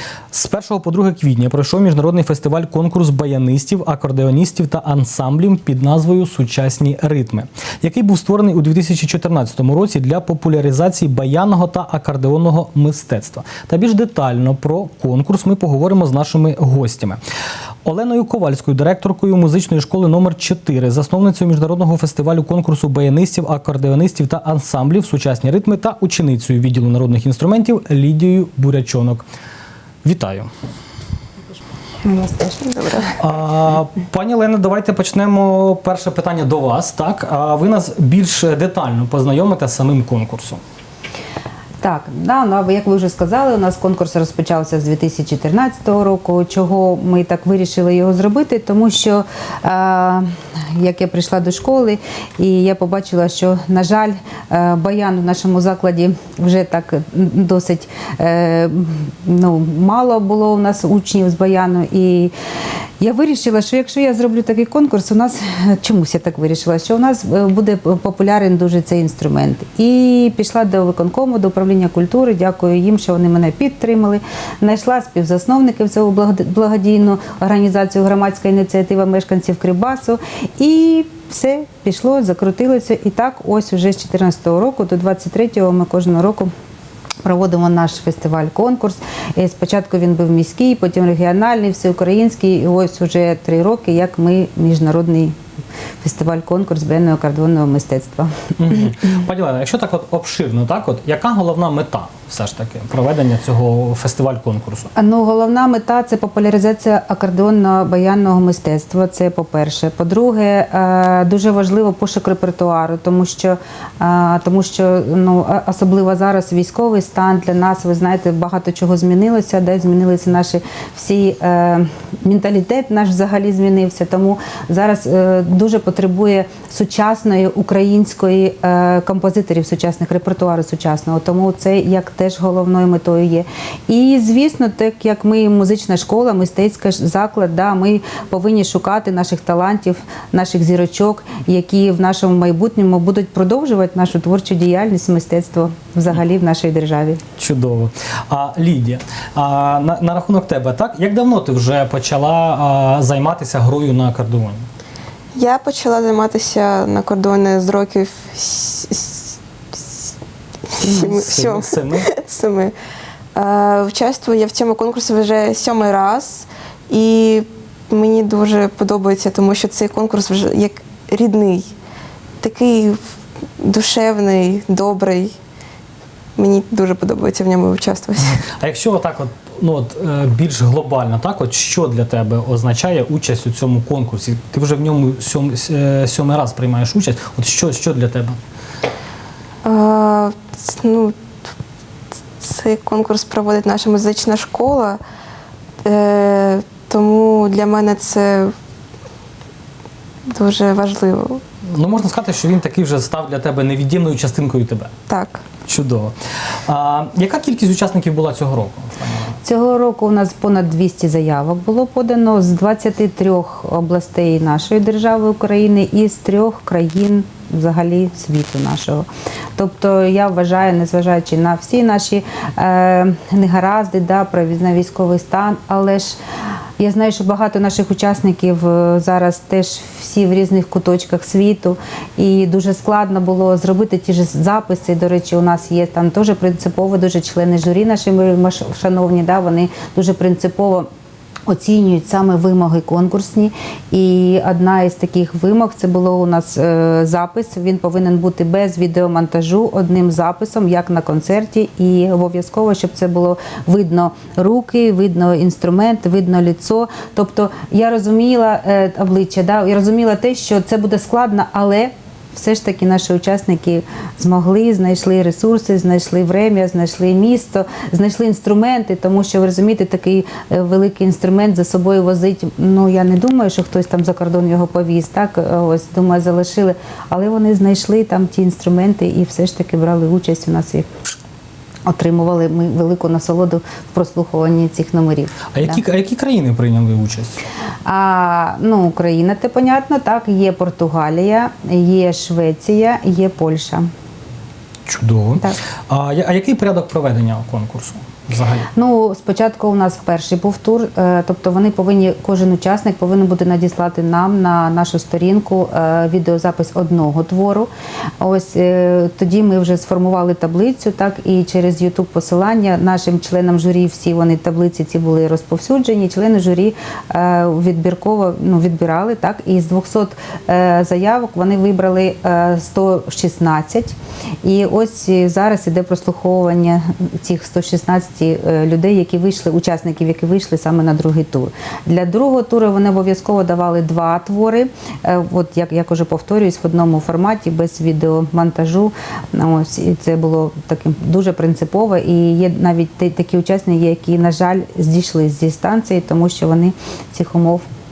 З 1 по 2 квітня пройшов міжнародний фестиваль конкурс баянистів, акордеоністів та ансамблів під назвою Сучасні ритми, який був створений у 2014 році для популяризації баянного та акордеонного мистецтва. Та більш детально про конкурс ми поговоримо з нашими гостями. Оленою Ковальською, директоркою музичної школи номер 4 засновницею міжнародного фестивалю конкурсу баянистів, акордеонистів та ансамблів Сучасні ритми та ученицею відділу народних інструментів Лідією Бурячонок. Вітаю. А, пані Олено, давайте почнемо перше питання до вас. Так, а ви нас більш детально познайомите з самим конкурсом. Так, да, ну, як ви вже сказали, у нас конкурс розпочався з 2014 року. Чого ми так вирішили його зробити? Тому що е, як я прийшла до школи, і я побачила, що, на жаль, е, баян в нашому закладі вже так досить е, ну, мало було у нас учнів з баяну. І я вирішила, що якщо я зроблю такий конкурс, у нас чомусь я так вирішила, що у нас е, буде популярен дуже цей інструмент. І пішла до виконкому, до управління культури. Дякую їм, що вони мене підтримали. Знайшла співзасновників цього благод- благодійну організацію громадська ініціатива мешканців Крибасу. І все пішло, закрутилося. І так, ось уже з 2014 року до 23-го ми кожного року. Проводимо наш фестиваль-конкурс. Е, Спочатку він був міський, потім регіональний, всеукраїнський. І ось уже три роки, як ми міжнародний фестиваль-конкурс баянного акордеонного мистецтва. Мгм. Пані Олено, якщо так от обширно, так от яка головна мета все ж таки проведення цього фестиваль-конкурсу? Ну, головна мета це популяризація акордеонного баянного мистецтва. Це по-перше. По-друге, е, дуже важливо пошук репертуару, тому що, е, тому що ну, а- особливо зараз військовий стан для нас, ви знаєте, багато чого змінилося, де змінилися наші всі е, менталітет наш взагалі змінився. Тому зараз е, дуже потребує сучасної української е, композиторів сучасних репертуару сучасного. Тому це як теж головною метою є. І звісно, так як ми музична школа, мистецька заклад, да, ми повинні шукати наших талантів, наших зірочок, які в нашому майбутньому будуть продовжувати нашу творчу діяльність, мистецтво взагалі в нашій державі. Чудово. А Лідія, а, на, на рахунок тебе, так як давно ти вже почала а, займатися грою на акордеоні? Я почала займатися на кордоні з років сіми- Семи? семи. Е, Участвую я в цьому конкурсі вже сьомий раз, і мені дуже подобається, тому що цей конкурс вже як рідний, такий душевний, добрий. Мені дуже подобається в ньому участвувати. А якщо отак, от ну от е, більш глобально, так от що для тебе означає участь у цьому конкурсі? Ти вже в ньому сьом, е, сьомий раз приймаєш участь. От що, що для тебе? А, ну, цей конкурс проводить наша музична школа, е, тому для мене це дуже важливо. Ну можна сказати, що він такий вже став для тебе невід'ємною частинкою тебе. Так. Чудово. А, яка кількість учасників була цього року? Цього року у нас понад 200 заявок було подано з 23 областей нашої держави України і з трьох країн взагалі світу нашого. Тобто я вважаю, незважаючи на всі наші е, негаразди, да, про військовий стан, але ж я знаю, що багато наших учасників е, зараз теж всі в різних куточках світу, і дуже складно було зробити ті ж записи. До речі, у нас є там теж принципово дуже члени журі наші шановні, да, вони дуже принципово. Оцінюють саме вимоги конкурсні, і одна із таких вимог це було у нас е, запис. Він повинен бути без відеомонтажу, одним записом, як на концерті, і обов'язково, щоб це було видно руки, видно інструмент, видно ліцо. Тобто я розуміла е, обличчя, да, я розуміла те, що це буде складно, але все ж таки наші учасники змогли, знайшли ресурси, знайшли время, знайшли місто, знайшли інструменти, тому що ви розумієте, такий е, великий інструмент за собою возить. Ну я не думаю, що хтось там за кордон його повіз. Так Е, ось думаю, залишили. Але вони знайшли там ті інструменти і все ж таки брали участь у нас отримували ми велику насолоду в прослухуванні цих номерів. А які, а які країни прийняли участь? А, ну, Україна, це понятно, так, є Португалія, є Швеція, є Польща. Чудово. Так. А, а який порядок проведення конкурсу взагалі? Ну, спочатку у нас перший був тур, е, тобто вони повинні, кожен учасник повинен буде надіслати нам на нашу сторінку е, відеозапис одного твору. Ось е, тоді ми вже сформували таблицю, так і через YouTube посилання нашим членам журі всі вони таблиці ці були розповсюджені. Члени журі відбірково ну, відбирали так, і з 200 е, заявок вони вибрали е, 116. І ось е, зараз іде прослуховування цих 116 е, людей, які вийшли, учасників, які вийшли саме на другий тур. Для другого туру вони обов'язково давали два твори. Е, От як, як уже повторююсь, в одному форматі без відеомонтажу. Ось і це було таким дуже принципово. І є навіть та- такі учасники, які, на жаль, зійшли зі станції, тому що вони цих умов